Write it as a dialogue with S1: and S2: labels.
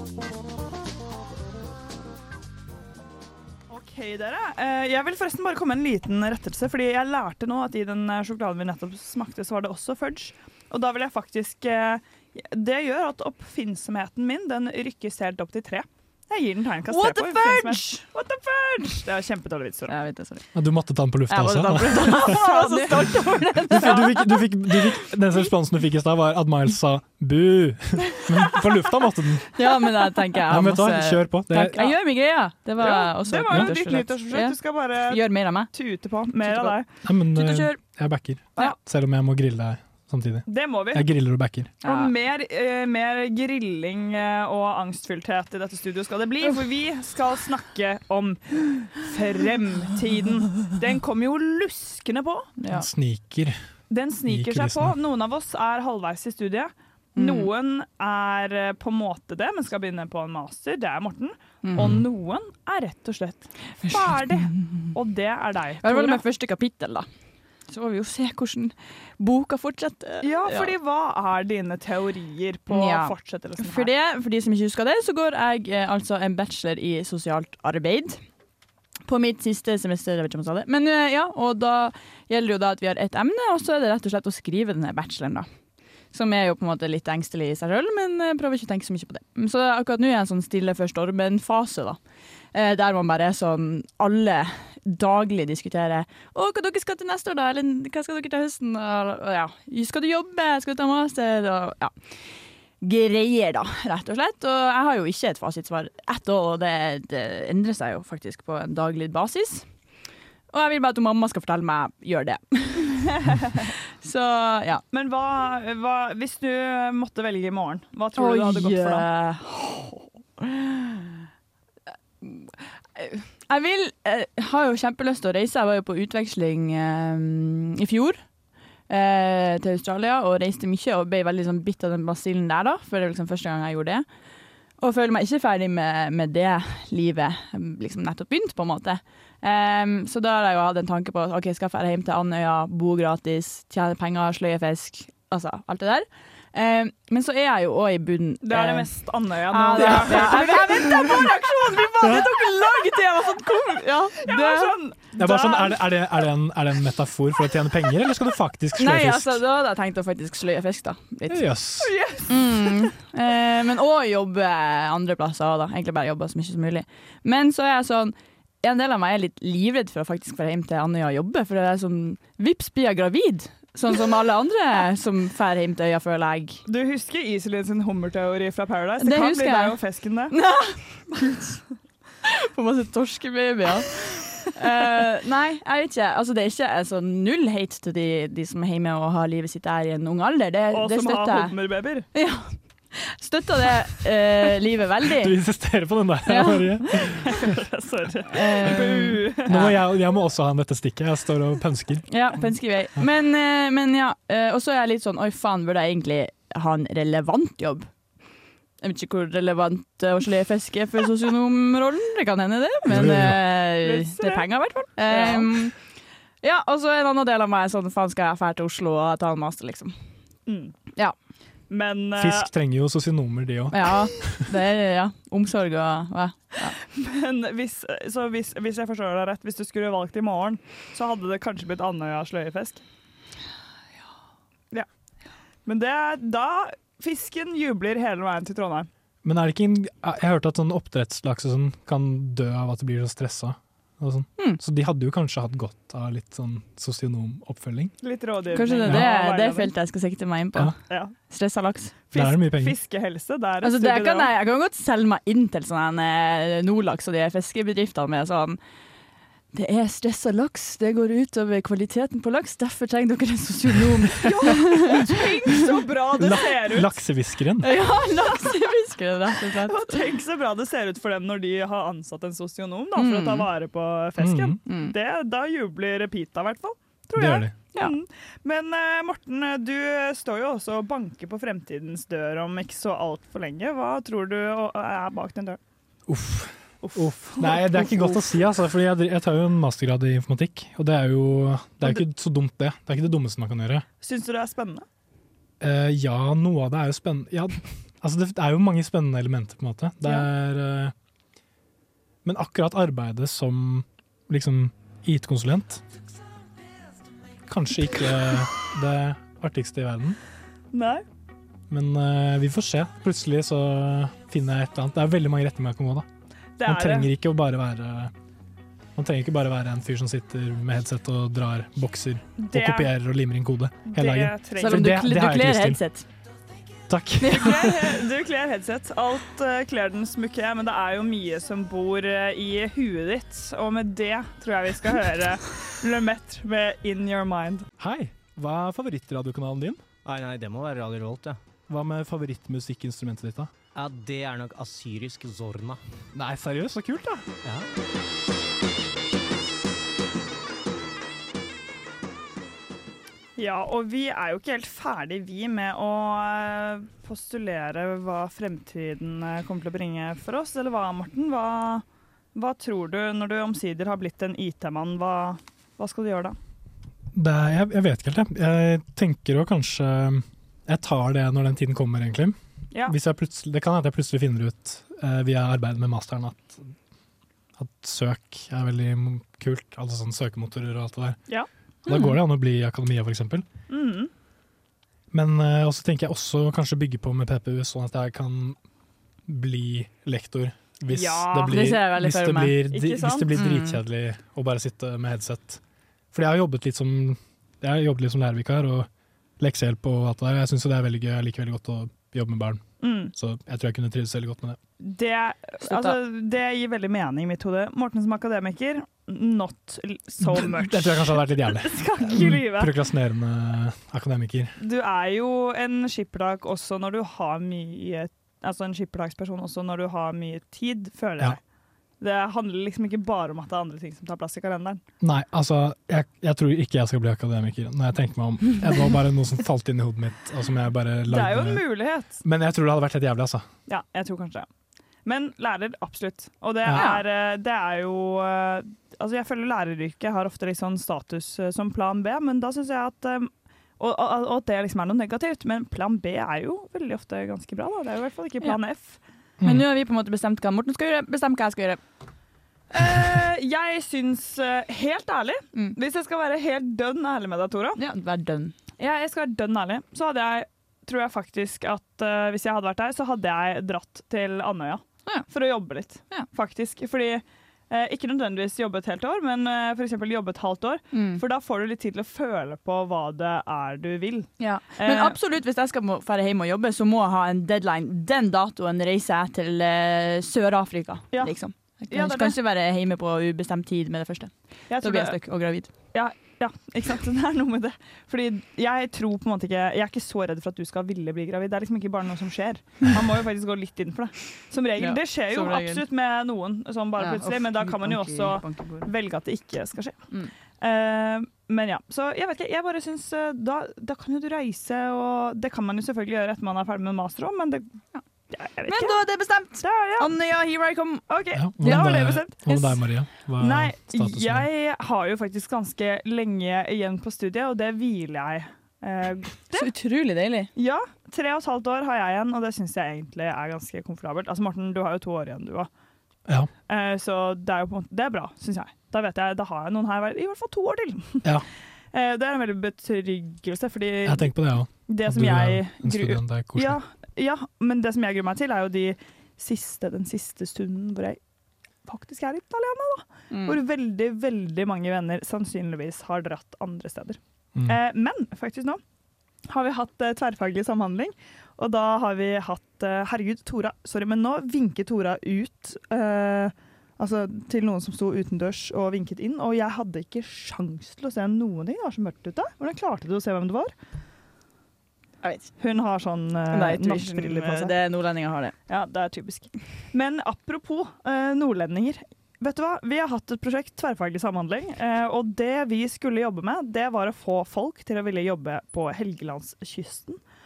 S1: OK, dere. Eh, Jeg vil forresten bare komme med en liten rettelse, fordi jeg lærte nå at i den eh, sjokoladen vi nettopp smakte, så var det også fudge. Og da vil jeg faktisk eh, Det gjør at oppfinnsomheten min den rykkes helt opp til tre. Jeg gir den terningkast
S2: What
S1: tre
S2: the
S1: på oppfinnsomhet. What the fudge! Det er kjempedårlig vits. Jeg
S2: vet det, sorry.
S3: Ja, Du måtte ta sånn, den på lufta
S2: Jeg måtte
S3: også.
S2: ta den på lufta.
S1: Jeg var så stolt over den.
S3: Du fikk, du fikk, du fikk, du fikk, den responsen du fikk i stad, var at Miles sa bu. Men på lufta måtte den.
S2: Ja, men da tenker jeg
S3: Ja, men vet du hva?
S2: masse-
S3: Kjør på. Det er-
S2: Takk. Jeg gjør min greie. Det var
S1: Ja,
S2: også
S1: det
S2: et
S1: var jo ditt
S2: nyttårsforsett.
S1: nyttårsforsett. Du skal bare
S2: Ja. Gjør mer av meg.
S1: tute på. Mer av deg.
S3: Nei, men
S1: Tut og
S3: eh,
S1: kjør.
S3: jeg backer.
S1: Ja.
S3: Selv om jeg må grille deg samtidig.
S1: Det må vi.
S3: Jeg griller og backer.
S1: Og mer, eh, mer grilling eh, og angstfyllthet i dette studioet skal det bli, for vi skal snakke om fremtiden. Den kommer jo luskende på.
S3: Den Sniker.
S1: Den sniker
S3: I
S1: seg på.
S3: kulissene.
S1: Noen av oss er halvveis i studiet. Noen er eh, på en måte det, men skal begynne på en master. Det er Morten. Og noen er rett og slett ferdig. Og det er deg,
S2: I hvert fall
S1: Tora.
S2: med første kapittel, da. Så får vi jo se hvordan boka fortsetter.
S1: Ja, Mm, fordi hva er dine teorier på fortsettelsen her?
S2: For, det, for de som ikke husker det, så går jeg eh, altså en bachelor i sosialt arbeid. På mitt siste semester, jeg vet ikke om jeg sa det. Men eh, ja, og da gjelder det jo da at vi har ett emne, og så er det rett og slett å skrive denne bacheloren, da. Som er jo på en måte litt engstelig i seg sjøl, men eh, prøver ikke å tenke så mye på det. Så akkurat nå er jeg i en sånn stille før stormen-fase, da. Eh, Der man bare er sånn Alle daglig diskuterer Å, hva dere skal til neste år, da? Eller hva skal dere til høsten? Og, og, ja. Skal du jobbe? Skal du ta master? Og, ja. Greier, da, rett og slett. Og jeg har jo ikke et fasitsvar ett år, og det, det endrer seg jo faktisk på en daglig basis. Og jeg vil bare at mamma skal fortelle meg 'gjør det'. Så ja.
S1: Men hva, hva Hvis du måtte velge i morgen, hva tror du du hadde gått for da?
S2: Jeg vil Jeg har jo kjempelyst til å reise. Jeg var jo på utveksling eh, i fjor eh, til Australia og reiste mye og ble veldig sånn bitt av den basillen der, da. For det var liksom første gang jeg gjorde det. Og føler meg ikke ferdig med, med det livet jeg liksom nettopp begynt, på en måte. Ehm, så da har jeg jo hatt en tanke på at ok, skal jeg dra hjem til Andøya, bo gratis, tjene penger, sløye fisk, altså alt det der. Ehm, men så er jeg jo òg i bunnen.
S1: Det er det
S2: eh,
S1: mest Andøya nå.
S2: ja, det er-
S1: det er-
S2: jeg- jeg venter på reaksjonen! Fy faen, det tok lang tid! Jeg var sånn cool. Ja,
S1: Jeg var sånn,
S3: Det er, bare sånn, er, det, er, det, er, det en, er det en metafor for å tjene penger, eller skal du faktisk sløye
S2: Nei,
S3: fisk?
S2: altså, da hadde jeg tenkt å faktisk sløye fisk, da. Litt.
S3: Jøss.
S2: Mm. Eh, men òg jobbe andre plasser også, da. Egentlig bare jobbe så mye som mulig. Men så er jeg sånn En del av meg er litt livredd for å faktisk dra hjem til Andøya og jobbe, for det er sånn Vips blir jeg gravid! Sånn som alle andre som drar hjem til øya, føler jeg.
S1: Du husker Iselin sin hummerteori fra Paradise? Det,
S2: Det
S1: kan
S2: husker
S1: bli deg
S2: jeg.
S1: og fesken, det.
S2: På masse torskebabyer. Eh, nei, jeg vet ikke. Altså, det er ikke altså, null hate til de, de som er hjemme og har livet sitt der i en ung alder. Det,
S1: Og
S2: det
S1: som har
S2: støtter jeg.
S1: hummerbabyer.
S2: Ja. Støtter det eh, livet veldig.
S3: Du insisterer på den der,
S2: Ja.
S3: Marie.
S1: Sorry.
S2: Um, Eh,
S3: Nå må jeg, jeg må også ha dette stikket. Jeg står og pønsker.
S2: Ja, pønskevei. Men, eh, men ja, eh, og så er jeg litt sånn Oi, faen, burde jeg egentlig ha en relevant jobb? Jeg vet ikke hvor relevant eh, Åsli Fisk er for sosionomrollen, det kan hende det, men eh, det er penger i hvert fall. Ehm, ja, og så en annen del av meg er sånn, faen skal jeg fære til Oslo og ta en master, liksom. Ja.
S1: Mm. Men eh,
S3: Fisk trenger jo sosionomer, de òg.
S2: Ja, det er ja. omsorg og ja.
S1: Men hvis, så hvis, hvis jeg forstår deg rett, hvis du skulle valgt i morgen, så hadde det kanskje blitt Andøya sløyefisk? Ja. Men det er da fisken jubler hele veien til Trondheim.
S3: Men er det ikke en, jeg hørte at sånn oppdrettslaks og sånn kan dø av at de blir så stressa. Og sånn.
S1: Mm.
S3: Så de hadde jo kanskje hatt godt av litt sånn sosionomoppfølging.
S1: Litt rådgivning.
S2: Kanskje det, det,
S1: Ja,
S2: er- det
S1: veiledning.
S2: er feltet jeg skal sikte meg inn på.
S1: Ja.
S2: Stressa laks.
S3: Der er det mye penger.
S1: Fiskehelse, det er et
S2: Altså, det
S1: studie,
S2: kan
S1: det
S2: jeg, jeg kan godt selge meg inn til sånne eh, Nordlaks og de fiskebedriftene med sånn det er stressa laks, det går utover kvaliteten på laks, derfor trenger dere en sosionom.
S1: Ja, tenk så bra det
S3: La,
S1: ser ut!
S3: laksehviskeren.
S2: Ja, laksehviskere, rett og slett.
S1: Og tenk så bra det ser ut for dem når de har ansatt en sosionom da, for å ta
S2: Mm.
S1: vare på fisken.
S2: Mm. Mm.
S1: Det, da jubler Pita, i hvert fall. Tror
S3: Det
S1: jeg.
S3: gjør de.
S2: Ja.
S1: Mm. Men eh, Morten, du står jo også og banker på fremtidens dør om ikke så altfor lenge. Hva tror du å- er bak den døren?
S3: Uff. Nei, det er ikke godt å si, altså. Fordi jeg, jeg tar jo en mastergrad i informatikk, og det er jo det er jo ikke så dumt, det. Det er ikke det dummeste man kan gjøre.
S1: Syns du det er spennende?
S3: Eh, ja, noe av det er jo spennende ja, altså Det er jo mange spennende elementer, på en måte. Det er, eh, men akkurat arbeidet som liksom IT-konsulent Kanskje ikke det artigste i verden,
S1: Nei?
S3: men eh, vi får se. Plutselig så finner jeg et eller annet. Det er veldig mange retninger man kan gå, da.
S1: Det
S3: Man
S1: er
S3: trenger
S1: det.
S3: ikke å bare være man trenger ikke bare være en fyr som sitter med headset og drar bokser og
S1: Det-
S3: kopierer og limer inn kode
S1: det
S3: hele dagen.
S1: trenger-
S3: For
S1: Selv om du
S3: det-
S1: kl-
S3: det
S1: du
S3: har jeg ikke
S1: kler
S3: lyst til.
S2: headset.
S3: Takk.
S1: Du kler- Du kler headset. Alt eh, kler den smukke, men det er jo mye som bor eh, i huet ditt. Og med det tror jeg vi skal høre Lemaitre med 'In Your Mind'.
S3: Hei, hva er favorittradiokanalen din?
S4: Nei, nei, det må være Radio Revolt, ja.
S3: Hva med favorittmusikkinstrumentet ditt, da?
S4: Ja, det er nok asyrisk zorna.
S3: Nei, seriøst, så kult, da!
S4: Ja.
S1: Ja, og vi er jo ikke helt ferdig, vi, med å eh, postulere hva fremtiden eh, kommer til å bringe for oss. Eller hva, Morten? Hva, hva tror du, når du omsider har blitt en IT-mann, hva, hva skal du gjøre da?
S3: Det er, jeg, jeg vet ikke helt, jeg. Jeg tenker jo kanskje Jeg tar det når den tiden kommer, egentlig.
S1: Ja.
S3: Hvis jeg plutselig, det kan hende jeg plutselig finner ut eh, via arbeidet med masteren at, at søk er veldig mo- kult. Alle sånne søkemotorer og alt det der.
S1: Ja.
S3: Da går det an å bli i akademia, for eksempel.
S1: Mm.
S3: Men eh, også tenker jeg også kanskje bygge på med PPU, sånn at jeg kan bli lektor. Hvis,
S1: Ja,
S3: det, blir,
S1: det ser jeg veldig
S3: hvis,
S1: for
S3: det,
S1: meg.
S3: blir,
S1: Ikke
S3: di- hvis
S1: sant?
S3: det blir
S1: Mm.
S3: dritkjedelig å bare sitte med headset. Fordi jeg har jobbet litt som, jeg har jobbet litt som lærervikar og leksehjelp og alt det der. Jeg syns jo det er veldig gøy. Jeg liker veldig godt å jobbe med barn.
S1: Mm.
S3: Så jeg tror jeg kunne trives veldig godt med det.
S1: Det, altså, det gir veldig mening i mitt hode. Morten som akademiker, not l- so much.
S3: Det tror jeg kanskje Mm, hadde vært litt jævlig.
S1: Skal ikke lyve.
S3: Prokrastinerende akademiker.
S1: Du er jo en skippertak også når du har mye Altså en skippertaksperson også når du har mye tid, føler jeg. Det handler liksom ikke bare om at det er andre ting som tar plass i kalenderen.
S3: Nei, altså, jeg, jeg tror ikke jeg skal bli akademiker når jeg tenker meg om. Det var bare noe som falt inn i hodet mitt, og som jeg bare lagde.
S1: Det er jo en mulighet.
S3: Men jeg tror det hadde vært helt jævlig, altså.
S1: Ja, jeg tror kanskje det. Men lærer, absolutt. Og det
S3: Ja.
S1: er, eh, det er jo eh, Altså, jeg føler læreryrket har ofte litt sånn status eh, som plan B, men da syns jeg at eh, og, og, og at det liksom er noe negativt, men plan B er jo veldig ofte ganske bra, da. Det er jo i hvert fall ikke plan F.
S2: Men nå har vi på en måte bestemt hva Morten skal gjøre. Bestem hva jeg skal gjøre.
S1: Eh, jeg syns eh, Helt ærlig, hvis jeg skal være helt dønn ærlig med deg, Tora Ja, jeg skal være dønn ærlig. Så hadde jeg, tror jeg faktisk at eh, hvis jeg hadde vært der, så hadde jeg dratt til Andøya. For å jobbe litt, faktisk. Fordi eh, ikke nødvendigvis jobbe et helt år, men eh, for f.eks. jobbe et halvt år.
S2: Mm.
S1: For da får du litt tid til å føle på hva det er du vil.
S2: Ja. Men
S1: Eh,
S2: absolutt, hvis jeg skal må- fære hjem og jobbe, så må jeg ha en deadline. Den datoen reiser jeg til eh, Sør-Afrika, liksom. Jeg kan,
S1: Ja, det er
S2: kan
S1: det.
S2: ikke være hjemme på ubestemt tid med det første.
S1: Jeg
S2: Da
S1: tror
S2: blir jeg
S1: det-
S2: støkk og gravid.
S1: Ja, ja, ikke sant? Det er noe med det. Fordi jeg tror på en måte ikke Jeg er ikke så redd for at du skal ville bli gravid. Det er liksom ikke bare noe som skjer. Man må jo faktisk gå litt inn for det. Som regel.
S2: Ja,
S1: det skjer jo
S2: som regel.
S1: absolutt med noen sånn bare
S2: Ja,
S1: plutselig,
S2: uff,
S1: men da kan man jo
S2: bank i- bank i
S1: også
S2: bordet.
S1: velge at det ikke skal skje.
S2: Mm.
S1: Eh, men ja, så jeg vet ikke. Jeg bare syns eh, da, da kan jo du reise og Det kan man jo selvfølgelig gjøre etter man er ferdig med master òg, men det
S2: Men da er det bestemt. Andøya, here I come.
S1: Ok,
S3: Hvordan
S1: da var det
S3: er-
S1: bestemt.
S3: Hvordan er det, Maria? Hva er
S1: Nei,
S3: statusen?
S1: jeg har jo faktisk ganske lenge igjen på studiet, og det hviler jeg. eh, godt i.
S2: Så utrolig deilig.
S1: Ja, tre og et halvt år har jeg igjen, og det syns jeg egentlig er ganske komfortabelt. Altså Morten, du har jo to år igjen du òg,
S3: Ja.
S1: så det er jo på en måte, det er bra, syns jeg. Da vet jeg, da har jeg noen her i hvert fall to år til.
S3: Ja.
S1: Eh, Det er en veldig betryggelse, fordi
S3: Jeg tenker på det òg.
S1: det som
S3: Du er
S1: jeg
S3: en student, det er koselig.
S1: ja, ja, men det som jeg gruer meg til, er jo de siste, den siste stunden hvor jeg faktisk er litt alene. Da.
S2: Mm.
S1: Hvor veldig, veldig mange venner sannsynligvis har dratt andre steder.
S2: Mm.
S1: Eh, men faktisk nå har vi hatt eh, tverrfaglig samhandling, og da har vi hatt eh, Herregud, Tora, sorry, men nå vinket Tora ut. Eh, Altså til noen som sto utendørs og vinket inn, og jeg hadde ikke sjans til å se noen ting. Det var så mørkt ute. Hvordan klarte du å se hvem det var? Hun har sånn eh,
S2: Night vision,
S1: nattbriller på
S2: eh,
S1: seg.
S2: det nordlendinger har det.
S1: Ja, det er typisk. Men apropos eh, nordlendinger. Vet du hva? Vi har hatt et prosjekt, tverrfaglig samhandling, eh, og det vi skulle jobbe med, det var å få folk til å ville jobbe på Helgelandskysten.